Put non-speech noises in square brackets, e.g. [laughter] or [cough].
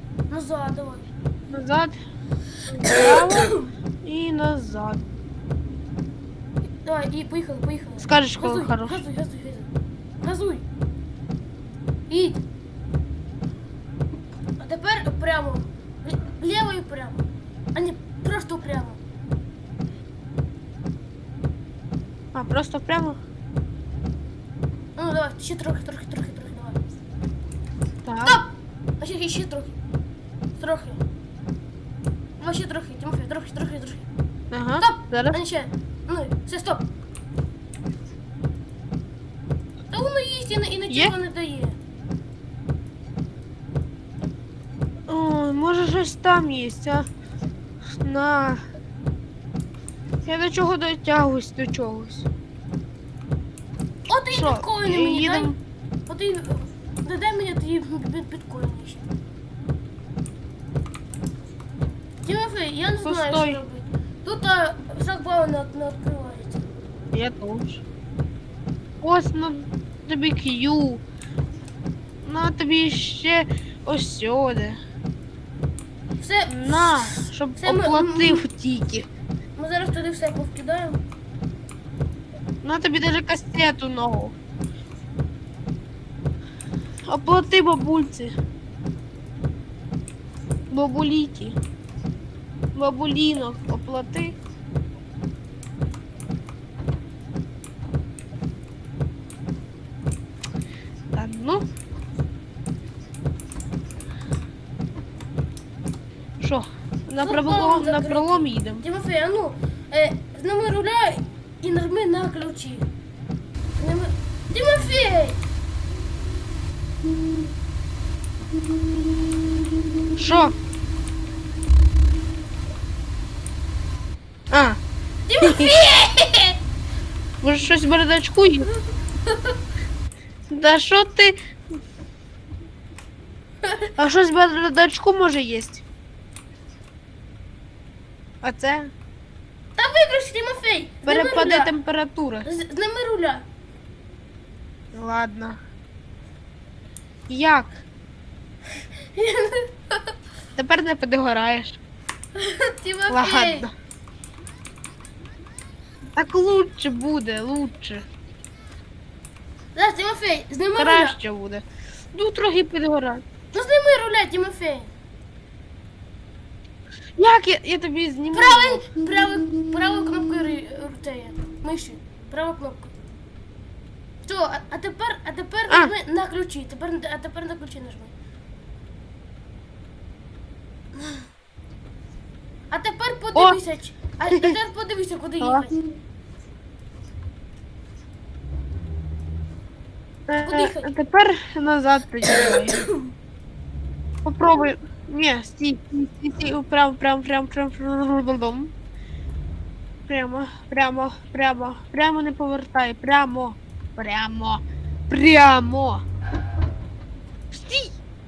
Назад, давай. Назад. Право. І назад. Давай, і поїхали, поїхали. Скажеш, коли Газуй, хорош. газуй, газуй, газуй. Газуй. І. А тепер прямо. Ліво і прямо. А не просто прямо. А, просто прямо? Ну давай, ще трохи, трохи, трохи, трохи, давай. Так. Стоп! А ще, ще трохи. Трохи. Вообще ще трохи, Тимофій, трохи, трохи, трохи. Ага. Стоп! Зараз. А ще. Ну, все, стоп. Та воно їсть і, і на тіло не дає. Щось там є, а? На. Я до чого дотягуюсь до чогось. От і біткоїни мені дай. їдемо? От і дай- дай мені ті бі- біткоїни ще. Тимофей, я не знаю, що робити. Тут а, шлагбаум не, не відкривається. Я теж. Ось на тобі Q. На тобі ще ось сюди. Все, На, щоб Це ми- оплатив тільки. ми зараз туди все повкидаємо. На тобі даже кастету нову. Оплати бабульці. Бабуліті. Бабулінок, оплати. На пролом, на пролом їдемо. Тимофей, а ну, е, з руля і нажми на ключі. Нами... Тимофей! Що? А. Тимофей! Може щось бардачкує? Да що ти? А щось бардачку може єсть? А це? Та виключ, Тимофей! Перепаде температура. З- Зніми руля. Ладно. Як? [laughs] Тепер не підгораєш. Тимофей! Ладно. Так лучше буде, лучше. Да, Тимофей, зніми руля. Краще буде. Ну трохи підгорає. Ну зніми руля, Тимофей. Як я, я тобі зніму? Правий, правий, правою кнопкою рутеє. Миші. Правою кнопкою. Все, а, а тепер, а тепер А. нажми на ключі. Тепер, а тепер на ключі нажми. А тепер подивися. ч- А [laughs] тепер подивися, куди їхати. Е, Куди їхати? а тепер назад тоді. [coughs] Попробуй. Не, сти, сти, сти, прямо, прямо, прямо, прямо, прямо, прямо, прямо, прямо не повертай, прямо, прямо, прямо. Стій!